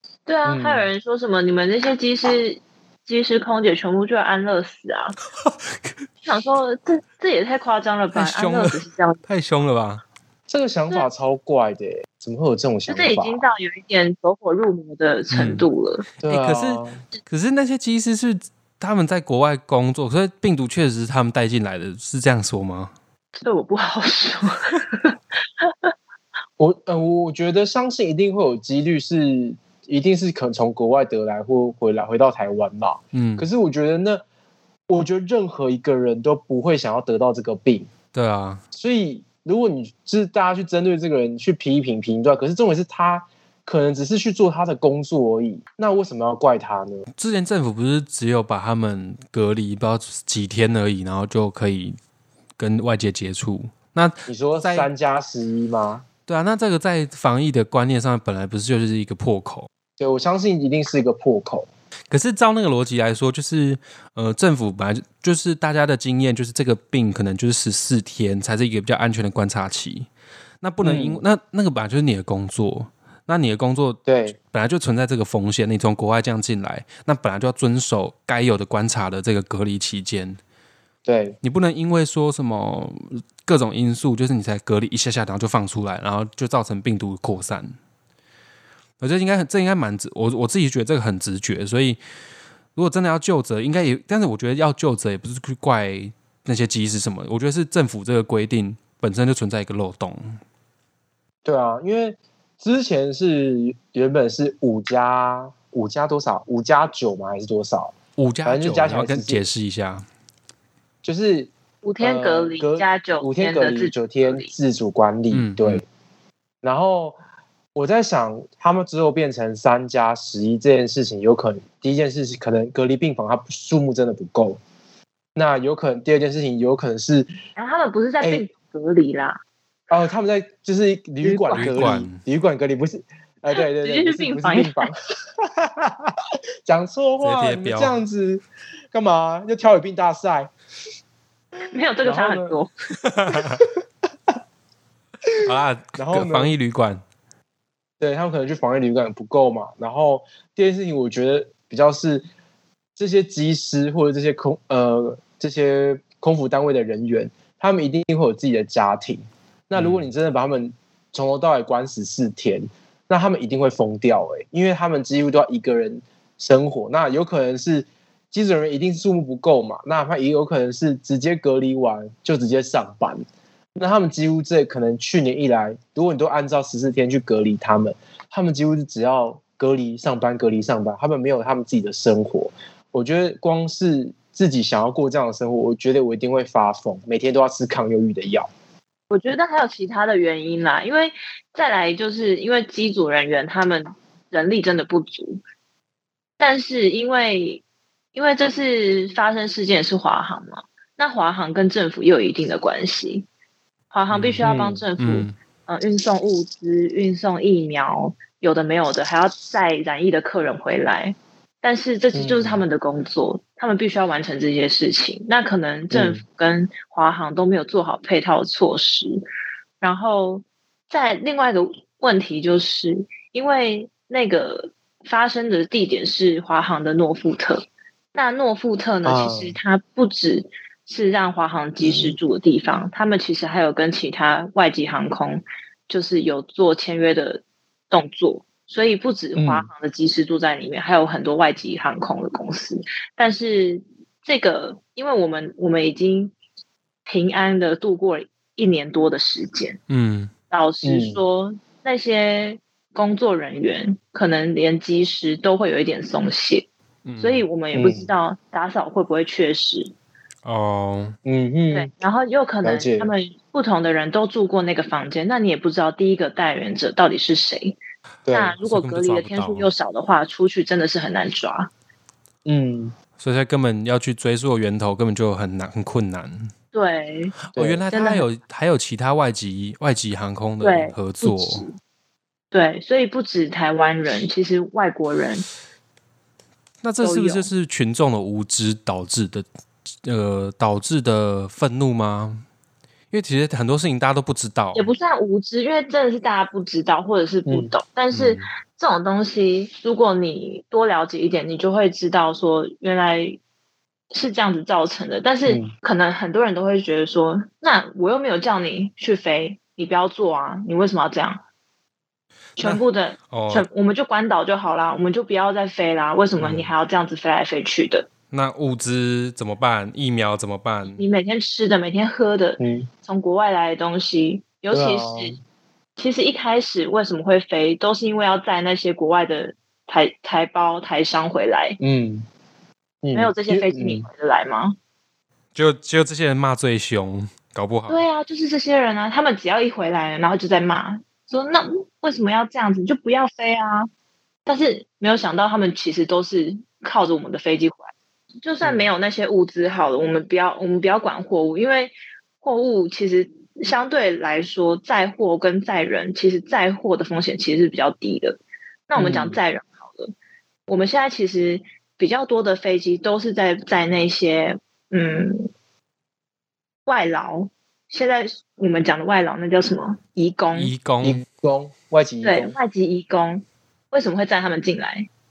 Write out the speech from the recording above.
对啊，嗯还有人说什么你们那些机师、机师、空姐全部就安乐死 啊？想说这这也太夸张了吧？太安凶了乐死是这样，太凶了吧？这个想法超怪的耶，怎么会有这种就想法？这已经到有一点走火入魔的程度了。对啊，欸可是可是那些机师是他们在国外工作，所以病毒确实是他们带进来的，是这样说吗？这我不好说。 我呃，我我觉得相信一定会有几率是，一定是可能从国外得来或回来回到台湾嘛。嗯，可是我觉得那，我觉得任何一个人都不会想要得到这个病，对啊，所以如果你就是大家去针对这个人去批评评断，可是重点是他可能只是去做他的工作而已，那为什么要怪他呢？之前政府不是只有把他们隔离不知道几天而已，然后就可以跟外界接触，那你说在三加十一吗？对啊，那这个在防疫的观念上本来不是就是一个破口。对，我相信一定是一个破口。可是照那个逻辑来说，就是呃，政府本来就就是大家的经验，就是这个病可能就是十四天才是一个比较安全的观察期。那不能因、嗯那那个本来就是你的工作，那你的工作对，本来就存在这个风险。你从国外这样进来，那本来就要遵守该有的观察的这个隔离期间。对，你不能因为说什么各种因素，就是你才隔离一下下，然后就放出来，然后就造成病毒扩散。我觉得应该很这应该蛮直，我我自己觉得这个很直觉，所以如果真的要就责，应该也，但是我觉得要就责也不是去怪那些机制什么，我觉得是政府这个规定本身就存在一个漏洞。对啊，因为之前是原本是五加五加多少？五加九吗？还是多少？五加反正九，就加你起要来跟十四解释一下，就是五天隔离呃加九五天的隔自离，主九隔天离，自主管理，嗯对。嗯然后我在想，他们之后变成三加十一这件事情，有可能第一件事是可能隔离病房它数目真的不够，那有可能第二件事情有可能是然后他们不是在哎病毒隔离啦，哦、他们在就是旅馆旅隔馆离，旅馆隔离不是。呃，对对直接对，去不是病不房是 病房，讲错直话，接你们标这样子干嘛？要挑语病大赛？没有这个差然后很呢多。好啦，然后呢防疫旅馆，对他们可能去防疫旅馆不够嘛。然后第二件事情，我觉得比较是这些机师或者这些空呃这些空服单位的人员，他们一定会有自己的家庭。那如果你真的把他们从头到尾关十四天，那他们一定会疯掉哎、欸因为他们几乎都要一个人生活。那有可能是机组人员一定数目不够嘛，那他也有可能是直接隔离完就直接上班。那他们几乎这可能去年以来，如果你都按照十四天去隔离他们，他们几乎是只要隔离上班、隔离上班，他们没有他们自己的生活。我觉得光是自己想要过这样的生活，我觉得我一定会发疯，每天都要吃抗忧郁的药。我觉得还有其他的原因啦，因为再来就是因为机组人员他们人力真的不足，但是因为因为这次发生事件是华航嘛，那华航跟政府也有一定的关系，华航必须要帮嗯政府、嗯，呃运送物资、运送疫苗，有的没有的，还要载染疫的客人回来。但是这嗯就是他们的工作，他们必须要完成这些事情。那可能政府跟华航都没有做好配套措施。然后，在另外一个问题就是，因为那个发生的地点是华航的诺富特，那诺富特呢，啊其实它不只是让华航机师住的地方，他们其实还有跟其他外籍航空就是有做签约的动作，所以不止华嗯航的机师住在里面，还有很多外籍航空的公司。但是这个，因为我们我们已经平安的度过了一年多的时间，嗯，老实嗯说，那些工作人员可能连机师都会有一点松懈，嗯所以我们也不知道打扫会不会缺失。哦，嗯对嗯，，然后又可了能解他们不同的人都住过那个房间，那你也不知道第一个带源者到底是谁。对，那如果所以根隔本离就抓的不天数到又少的话，出去真的是很难抓。嗯，所以他根本要去追溯源头，根本就很难很困难。对哦，对原来他真的还很有还有其他外籍外籍航空的对，合不作，止对，所以不止台湾人，其实外国人那这是不是都有就是群众的无知导致的？呃，导致的愤怒吗？因为其实很多事情大家都不知道，也不算无知，因为真的是大家不知道或者是不懂。但是嗯这种东西，如果你多了解一点，你就会知道说原来是这样子造成的。但是嗯可能很多人都会觉得说，那我又没有叫你去飞，你不要做啊，你为什么要这样？全部的哦全，，我们就关岛就好啦，我们就不要再飞啦。为什么嗯你还要这样子飞来飞去的？那物资怎么办？疫苗怎么办？你每天吃的，每天喝的，嗯，从国外来的东西，尤其对是、啊其实一开始为什么会飞，都是因为要载那些国外的台台胞台商回来，嗯，嗯没有这些飞机你嗯回得来吗？就就这些人骂最凶，搞不好。对啊，就是这些人啊，他们只要一回来，然后就在骂，说那为什么要这样子，你就不要飞啊！但是没有想到，他们其实都是靠着我们的飞机回来。嗯就算没有那些物资好了，我们不要我们不要管货物，因为货物其实相对来说，载货跟载人，其实载货的风险其实是比较低的。那我们讲嗯载人好了，我们现在其实比较多的飞机都是在载那些嗯外劳。现在你们讲的外劳，那叫什么？移工，义工义嗯工外籍义对工，外籍移工，为什么会载他们进来？